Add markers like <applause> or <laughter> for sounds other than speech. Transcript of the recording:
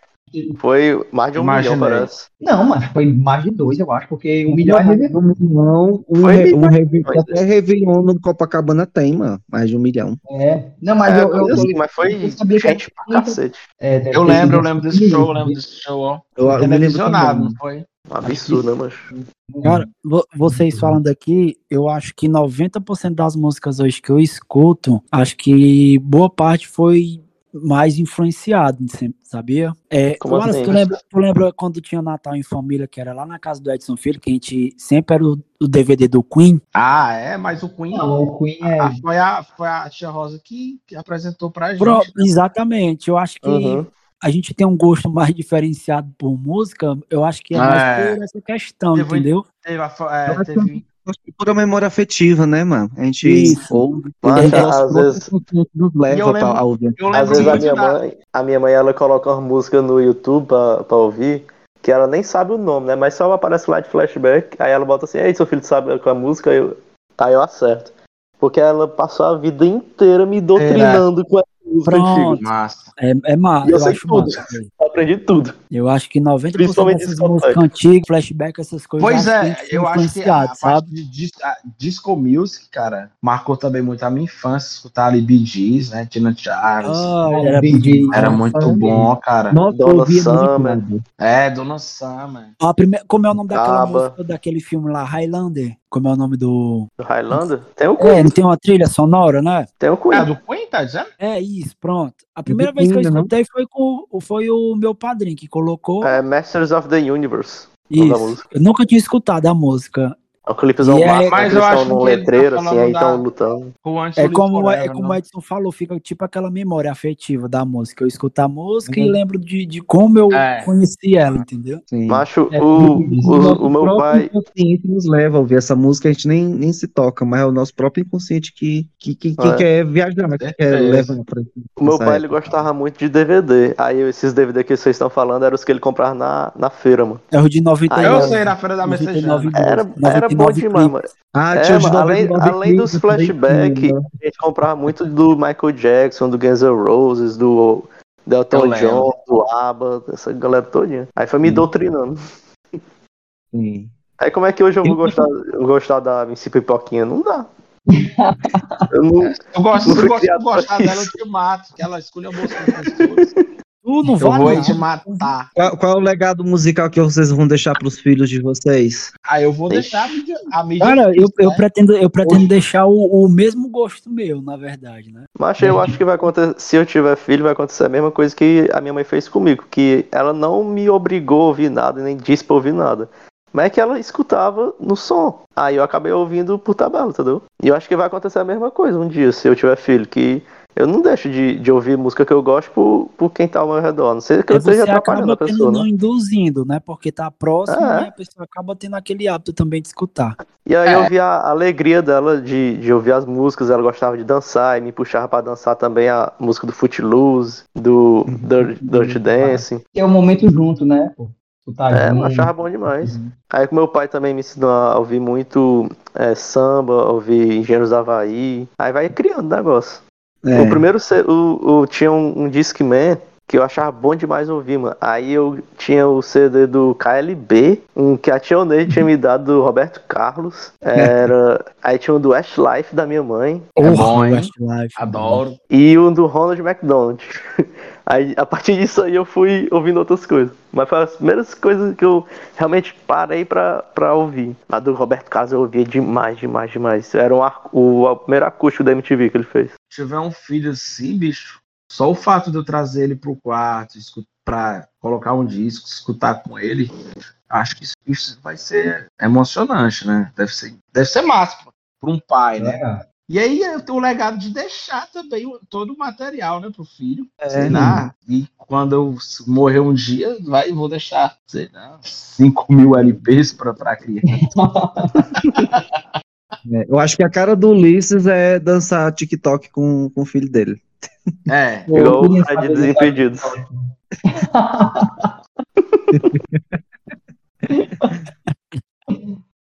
Foi mais de um Imaginei. milhão, parece. Não, mas foi mais de dois, eu acho, porque um milhão é reverso. Um milhão, um, Foi re, um milhão. revi, Pois é. até Réveillon no Copacabana tem, mano. Mais de um milhão. É. Não, mas É, eu, eu, mas assim, mas foi eu sabia que era gente pra muita- cacete. é, deve Eu ter lembro, eu sido lembro um desse show, eu milhão, lembro desse show, ó. Eu, eu me é lembro Televisionado, também. não foi? Um absurdo, né, mancho? né? Cara, vo- vocês Uhum. falando aqui, eu acho que 90% das músicas hoje que eu escuto, acho que boa parte foi mais influenciado, sempre, sabia? É, Como Wallace, assim? tu, lembra, tu lembra quando tinha Natal em família, que era lá na casa do Edson Filho, que a gente sempre era o, o DVD do Queen? Ah, é, mas o Queen. Não, o Queen é. Ah, foi, a, foi a Tia Rosa que, que apresentou pra gente. Pro- exatamente, eu acho que Uhum. a gente tem um gosto mais diferenciado por música, eu acho que é mais É. por essa questão, Eu vou- entendeu? Teve a fa- é, Eu acho teve- Acho que Pura memória afetiva, né, mano? A gente Isso. ouve. Mas, entendeu? às Nosso próprio vezes- consciente nos E eu leva lembro- pra- a ouvir. Eu Às lembro vezes a muito minha da- mãe, a minha mãe ela coloca uma música no YouTube pra, pra ouvir, que ela nem sabe o nome, né? Mas só aparece lá de flashback, aí ela bota assim, ei, seu filho tu sabe com a música, aí eu, aí eu acerto. Porque ela passou a vida inteira me doutrinando É. com essa música Pronto. antiga. Massa. É, é má, E eu eu, sei acho tudo. massa. velho. Eu Aprendi tudo. Eu acho que 90% Principalmente dessas discoteca. músicas antigas, flashback, essas coisas. Pois acho que a é, gente foi eu acho que a, influenciado, a sabe? parte de dis- a disco music, cara, marcou também muito a minha infância, escutar ali Bee Gees, né, Tina Charles. Ah, Cara, era Bee Gees. Era nossa, muito né? bom, cara. Nossa, eu Donna ouvia muito, Summer. mano. É, Dona Summer. a primeira- como é o nome daquela Caba. música daquele filme lá, Highlander? Como é o nome do. Do Highlander? Tem o É, Queen, não tem uma trilha sonora, né? tem o Queen. É do Queen, tá dizendo? É isso, pronto. A primeira vez que eu Menina, né? não? escutei foi, com, foi o meu padrinho que colocou. É Masters of the Universe. da isso. música. Eu nunca tinha escutado a música. É um clipezão E é- massa, Mas mas eu eu acho num que ele tá letreiro, assim, falando aí da- estão lutando. Com Antes É Solid como, é Forever, né? como o não? Edson falou, fica tipo aquela memória afetiva da música. Eu escuto a música e Uhum. lembro de, de como eu É. conheci ela, entendeu? Sim. Macho, É, o, nosso o, o meu próprio pai. inconsciente nos leva a ouvir essa música, a gente nem, nem se toca, mas é o nosso próprio inconsciente que, que, que, que É. quer viajar, que quer Certeza. levar pra O meu essa pai ele época. gostava muito de DVD. Aí esses DVD que vocês estão falando eram os que ele comprava na, na feira, mano. É o de 99. Ah, Eu sei, na Feira da Messejana. Era, era bom demais, mano. Ah, É, tinha os mano, além- 99 além dos clipes também, flashback, né? A gente comprava muito do Michael Jackson, do Guns N' Roses, do Eu Delton lembro. John, do ABBA, essa galera todinha. Aí foi me Sim. doutrinando. Sim. Aí como é que hoje eu vou gostar, <laughs> eu gostar da MC Pipoquinha? Não dá. Eu não, Eu gosto, Não eu fui gosto de criado pra gostar isso. dela, eu te mato. Que ela escolhe <laughs> a música com as duas. Tu não Eu vou vale aí te nada. matar. Qual, qual é o legado musical que vocês vão deixar pros filhos de vocês? Aí eu vou deixar a mídia. A mídia Cara, eu, eu né? pretendo, eu pretendo deixar o, o mesmo gosto meu, na verdade, né? Mas eu acho que vai acontecer, se eu tiver filho, vai acontecer a mesma coisa que a minha mãe fez comigo, que ela não me obrigou a ouvir nada, nem disse pra ouvir nada. Mas é que ela escutava no som. Aí eu acabei ouvindo por tabela, entendeu? E eu acho que vai acontecer a mesma coisa um dia, se eu tiver filho, que Eu não deixo de, de ouvir música que eu gosto por, por quem tá ao meu redor. Não sei que eu Aí É você esteja atrapalhando acaba a tendo- pessoa, né? não induzindo, né? Porque tá próximo É. e a pessoa acaba tendo aquele hábito também de escutar. E aí eu vi a alegria dela de, de ouvir as músicas, ela gostava de dançar e me puxava pra dançar também a música do Footloose, do Dirt, Dirty Dancing. Que é o momento junto, né? Pô? Tu tá É, eu junto. Uhum. achava bom demais. Aí que meu pai também me ensinou a ouvir muito é, samba, ouvir Engenheiros da Havaí. Aí vai criando negócio. É. O primeiro C- o, o- tinha um, um Discman que eu achava bom demais ouvir, mano. Aí eu tinha o CD do KLB, um que a Tia Oneide tinha me dado do Roberto Carlos. <laughs> Era. Aí tinha um do Westlife da minha mãe É Porra, bom, hein? Westlife. Adoro. e um do Ronald McDonald. <laughs> Aí, a partir disso aí eu fui ouvindo outras coisas. Mas foi as primeiras coisas que eu realmente parei pra, pra ouvir. A do Roberto Carlos eu ouvia demais, demais, demais. Era um ar- o, o primeiro acústico da MTV que ele fez. tiver um filho assim, bicho, só o fato de eu trazer ele pro quarto, escu- pra colocar um disco, escutar com ele, acho que isso, isso vai ser emocionante, né? Deve ser, deve ser massa pra- pra um pai, né? É. E aí eu tenho o legado de deixar também o- todo o material, né, pro filho. É. sei lá. E quando eu s- morrer um dia, vai, vou deixar, sei lá, 5 mil LPs pra, pra criança. É, Eu acho que a cara do Ulisses é dançar TikTok com, com o filho dele. É. Pô, Igual eu queria o Fred saber Desimpedidos.